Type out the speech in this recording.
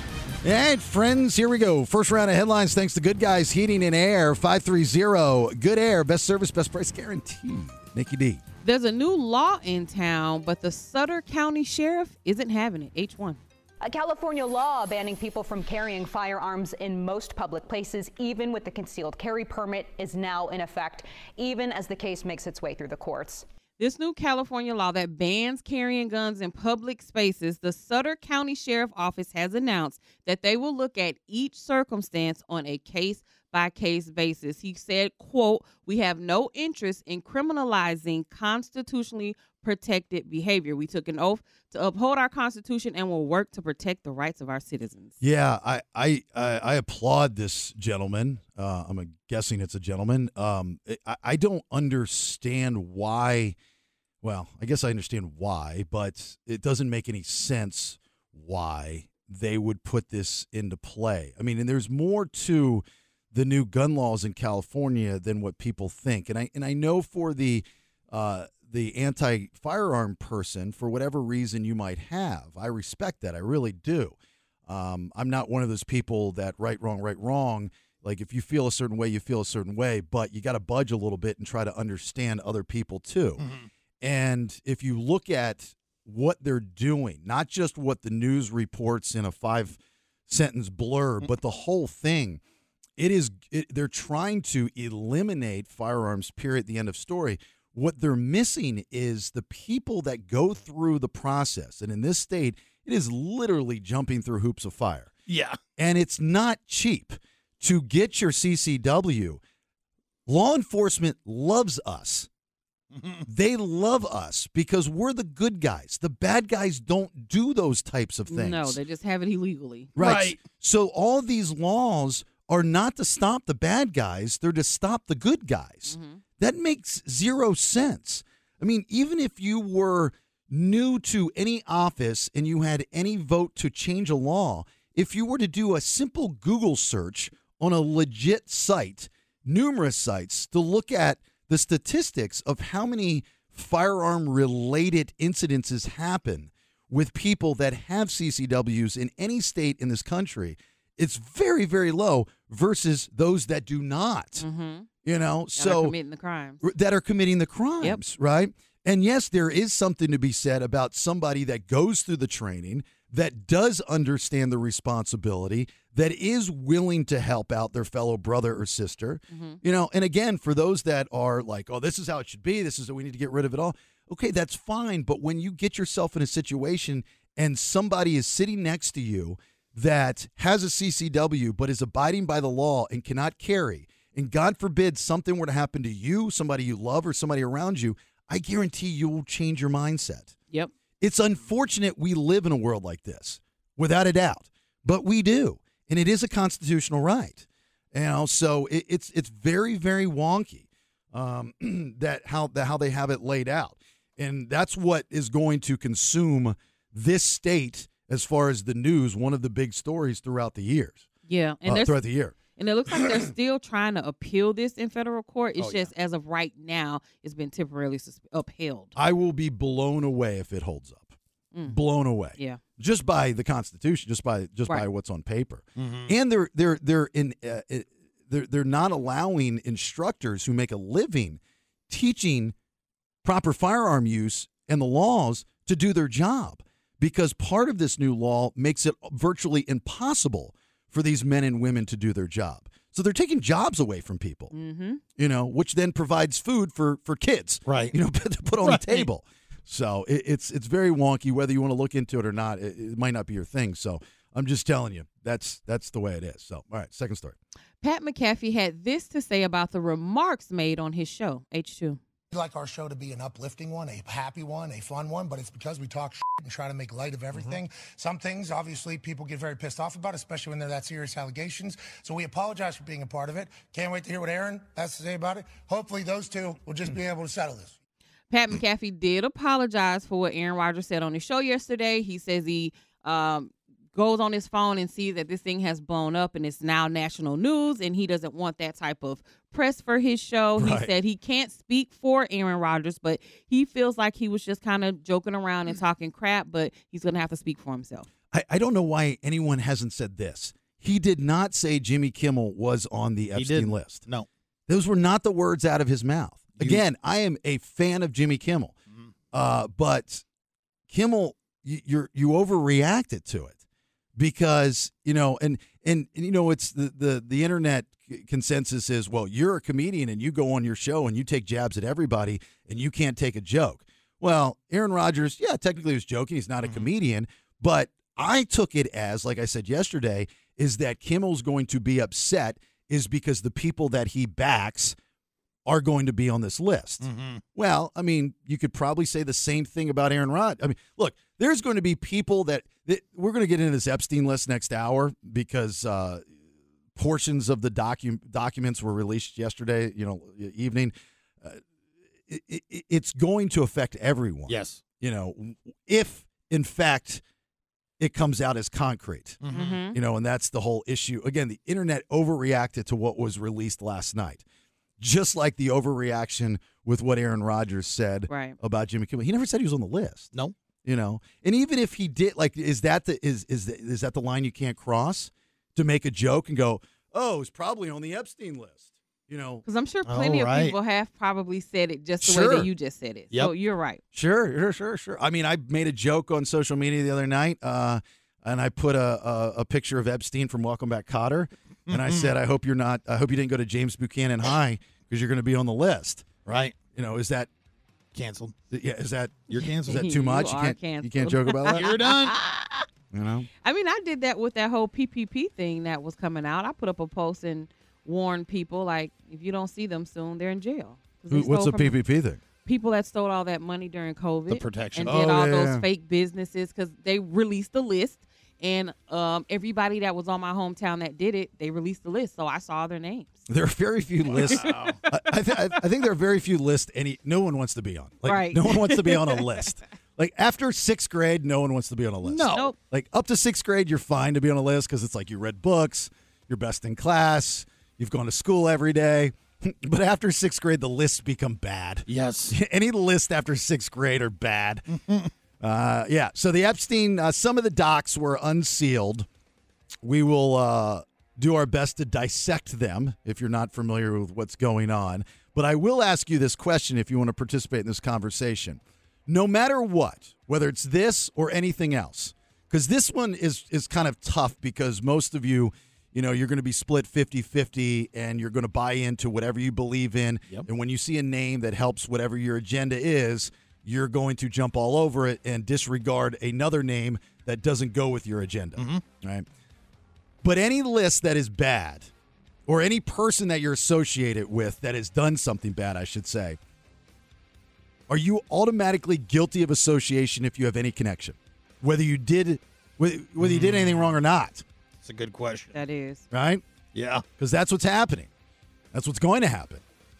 All right, friends, here we go. First round of headlines thanks to Good Guys Heating and Air 530. Good air, best service, best price guaranteed. Nikki D. There's a new law in town, but the Sutter County Sheriff isn't having it. H1. A California law banning people from carrying firearms in most public places, even with the concealed carry permit, is now in effect, even as the case makes its way through the courts. This new California law that bans carrying guns in public spaces, the Sutter County Sheriff Office has announced that they will look at each circumstance on a case by case basis. He said, quote, "We have no interest in criminalizing constitutionally protected behavior. We took an oath to uphold our constitution and will work to protect the rights of our citizens." Yeah, I I I I applaud this gentleman. Uh, I'm guessing it's a gentleman. Um, I, I don't understand why. Well, I guess I understand why, but it doesn't make any sense why they would put this into play. I mean, and there's more to the new gun laws in California than what people think. And I and I know for the uh, the anti firearm person, for whatever reason you might have, I respect that. I really do. Um, I'm not one of those people that right, wrong, right, wrong. Like if you feel a certain way, you feel a certain way, but you got to budge a little bit and try to understand other people too. And if you look at what they're doing, not just what the news reports in a five sentence blurb, but the whole thing it is it, they're trying to eliminate firearms period the end of story what they're missing is the people that go through the process and in this state it is literally jumping through hoops of fire Yeah. and it's not cheap to get your ccw law enforcement loves us they love us because we're the good guys the bad guys don't do those types of things No, they just have it illegally. Right. So all these laws are not to stop the bad guys, they're to stop the good guys. That makes zero sense. I mean, even if you were new to any office and you had any vote to change a law, if you were to do a simple Google search on a legit site, numerous sites, to look at the statistics of how many firearm related incidences happen with people that have CCWs in any state in this country, it's very, very low versus those that do not. Mm-hmm. You know, so committing the crimes. r- that are committing the crimes, right? And yes, there is something to be said about somebody that goes through the training, that does understand the responsibility, that is willing to help out their fellow brother or sister. You know, and again, for those that are like, oh, this is how it should be, this is we need to get rid of it all. Okay, that's fine, but when you get yourself in a situation and somebody is sitting next to you that has a CCW but is abiding by the law and cannot carry, and God forbid something were to happen to you, somebody you love, or somebody around you, I guarantee you will change your mindset. Yep. It's unfortunate we live in a world like this, without a doubt, but we do, and it is a constitutional right. You know, so it, it's it's very very wonky um, that how that how they have it laid out, and that's what is going to consume this state as far as the news. One of the big stories throughout the years, Yeah, uh, and there's throughout the year. And it looks like they're still trying to appeal this in federal court. It's Oh, yeah. just as of right now, it's been temporarily sus- upheld. I will be blown away if it holds up. Mm. Blown away. Yeah. Just by the Constitution, just by just by what's on paper, Mhm. and they're they're they're in uh, uh, they're they're not allowing instructors who make a living teaching proper firearm use and the laws to do their job because part of this new law makes it virtually impossible for these men and women to do their job. So they're taking jobs away from people Mm-hmm. you know, which then provides food for for kids, right? You know, to put on Right. the table. So it, it's it's very wonky whether you want to look into it or not. It, it might not be your thing. So I'm just telling you that's that's the way it is. So all right, second story. Pat McAfee had this to say about the remarks made on his show, H2. We'd like our show to be an uplifting one, a happy one, a fun one, but it's because we talk shit and try to make light of everything. Some things, obviously, people get very pissed off about, especially when they're that serious allegations. So we apologize for being a part of it. Can't wait to hear what Aaron has to say about it. Hopefully, those two will just be able to settle this. Pat McAfee did apologize for what Aaron Rodgers said on his show yesterday. He says he um, goes on his phone and sees that this thing has blown up and it's now national news, and he doesn't want that type of press for his show. He Right. said he can't speak for Aaron Rodgers, but he feels like he was just kind of joking around and talking crap, but he's going to have to speak for himself. I, I don't know why anyone hasn't said this. He did not say Jimmy Kimmel was on the Epstein didn't. list. No. Those were not the words out of his mouth. Again, I am a fan of Jimmy Kimmel, uh, but Kimmel, you, you're you overreacted to it. because you know and and, and you know it's the, the the internet c- consensus is well you're a comedian and you go on your show and you take jabs at everybody and you can't take a joke well aaron rodgers yeah technically he was joking he's not a comedian but i took it as like i said yesterday is that kimmel's going to be upset is because the people that he backs are going to be on this list. Mm-hmm. Well, I mean, you could probably say the same thing about Aaron Rod. I mean, look, there's going to be people that, that we're going to get into this Epstein list next hour because uh, portions of the docu- documents were released yesterday, you know, e-, evening. Uh, it, it, it's going to affect everyone. Yes. You know, if in fact it comes out as concrete, Mm-hmm. Mhm. you know, and that's the whole issue. Again, the internet overreacted to what was released last night just like the overreaction with what Aaron Rodgers said Right. about Jimmy Kimmel. He never said he was on the list. No. You know, and even if he did, like, is that the is is the, is that the line you can't cross to make a joke and go, oh, it's probably on the Epstein list. You know, Because I'm sure plenty Alright. of people have probably said it just the way Sure. that you just said it. So Yep. you're right. Sure, sure, sure, sure. I mean, I made a joke on social media the other night, uh, and I put a, a a picture of Epstein from Welcome Back, Cotter, and I said, I hope you're not. I hope you didn't go to James Buchanan High because you're going to be on the list. Right. You know, is that canceled? Yeah. Is that you're canceled? Is that too much? You, you are can't. canceled. You can't joke about that. You're done. You know. I mean, I did that with that whole PPP thing that was coming out. I put up a post and warned people like, if you don't see them soon, they're in jail. 'Cause they Who- What's stole a from- PPP thing? People that stole all that money during COVID, The protection. and did Oh, all yeah, those yeah. fake businesses because they released the list, and um, everybody that was on my hometown that did it, they released the list, so I saw their names. There are very few lists. I, I, th- I I think there are very few lists. Any no one wants to be on. Like, Right. No one wants to be on a list. Like after sixth grade, no one wants to be on a list. No. Nope. Like up to sixth grade, you're fine to be on a list because it's like you read books, you're best in class, you've gone to school every day. But after sixth grade, the lists become bad. Yes. Any list after sixth grade are bad. uh, yeah. So the Epstein, uh, some of the docs were unsealed. We will uh, do our best to dissect them if you're not familiar with what's going on. But I will ask you this question if you want to participate in this conversation. No matter what, whether it's this or anything else, because this one is, is kind of tough because most of you, you know, you're going to be split 50 50 and you're going to buy into whatever you believe in. And when you see a name that helps whatever your agenda is, you're going to jump all over it and disregard another name that doesn't go with your agenda. Right. But any list that is bad, or any person that you're associated with that has done something bad, I should say, are you automatically guilty of association if you have any connection, whether you did, whether whether you did anything wrong or not? It's a good question. That is. right? Yeah. Because that's what's oh happening. That's what's going to happen.